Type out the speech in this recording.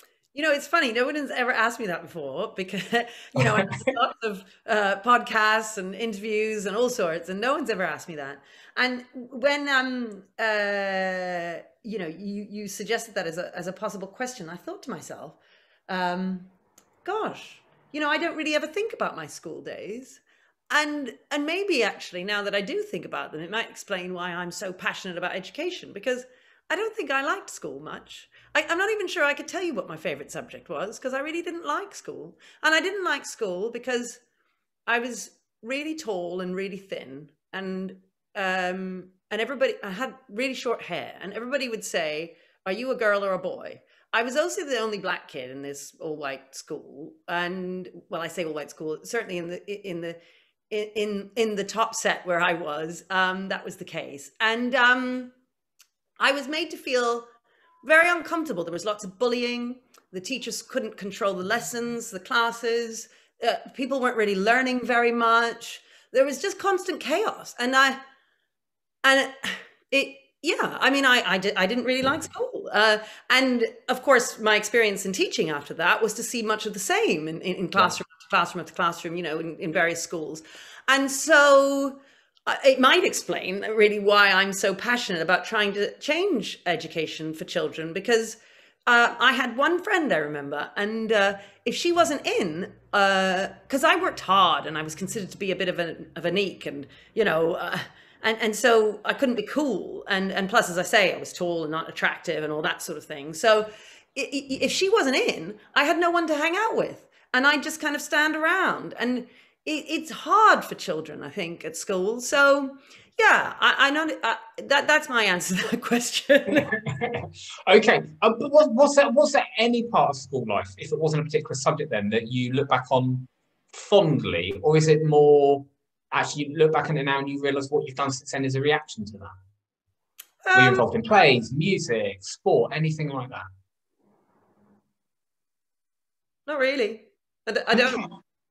You know, it's funny. No one has ever asked me that before because, you know, lots of uh, podcasts and interviews and all sorts, and no one's ever asked me that. And when um uh you know you you suggested that as a as a possible question, I thought to myself, um, gosh, you know, I don't really ever think about my school days. And and maybe actually now that I do think about them, it might explain why I'm so passionate about education because I don't think I liked school much. I, am not even sure I could tell you what my favorite subject was because I really didn't like school. And I didn't like school because I was really tall and really thin. And um, and everybody, I had really short hair. And everybody would say, Are you a girl or a boy? I was also the only black kid in this all white school. And well, I say all white school, certainly in the, in the, in in the top set where I was, um, that was the case, and um, I was made to feel very uncomfortable. There was lots of bullying. The teachers couldn't control the lessons, the classes. uh, people weren't really learning very much. There was just constant chaos, and I, and it, it yeah, I mean, I I, did, I didn't really like school, uh, and of course, my experience in teaching after that was to see much of the same in, in, in classroom yeah. after classroom after classroom, you know, in, in various schools, and so it might explain really why I'm so passionate about trying to change education for children because uh, I had one friend I remember, and uh, if she wasn't in, because uh, I worked hard and I was considered to be a bit of a of a neek, and you know, uh, and and so I couldn't be cool, and and plus, as I say, I was tall and not attractive and all that sort of thing. So if she wasn't in, I had no one to hang out with, and I'd just kind of stand around, and it, it's hard for children, I think, at school. So yeah, I, I know uh, that that's my answer to that question. okay, um, but was, was there was there any part of school life, if it wasn't a particular subject, then that you look back on fondly, or is it more actually you look back on it now and you realise what you've done since then is a reaction to that? Um, Were you involved in plays, music, sport, anything like that? Not really. I, I don't.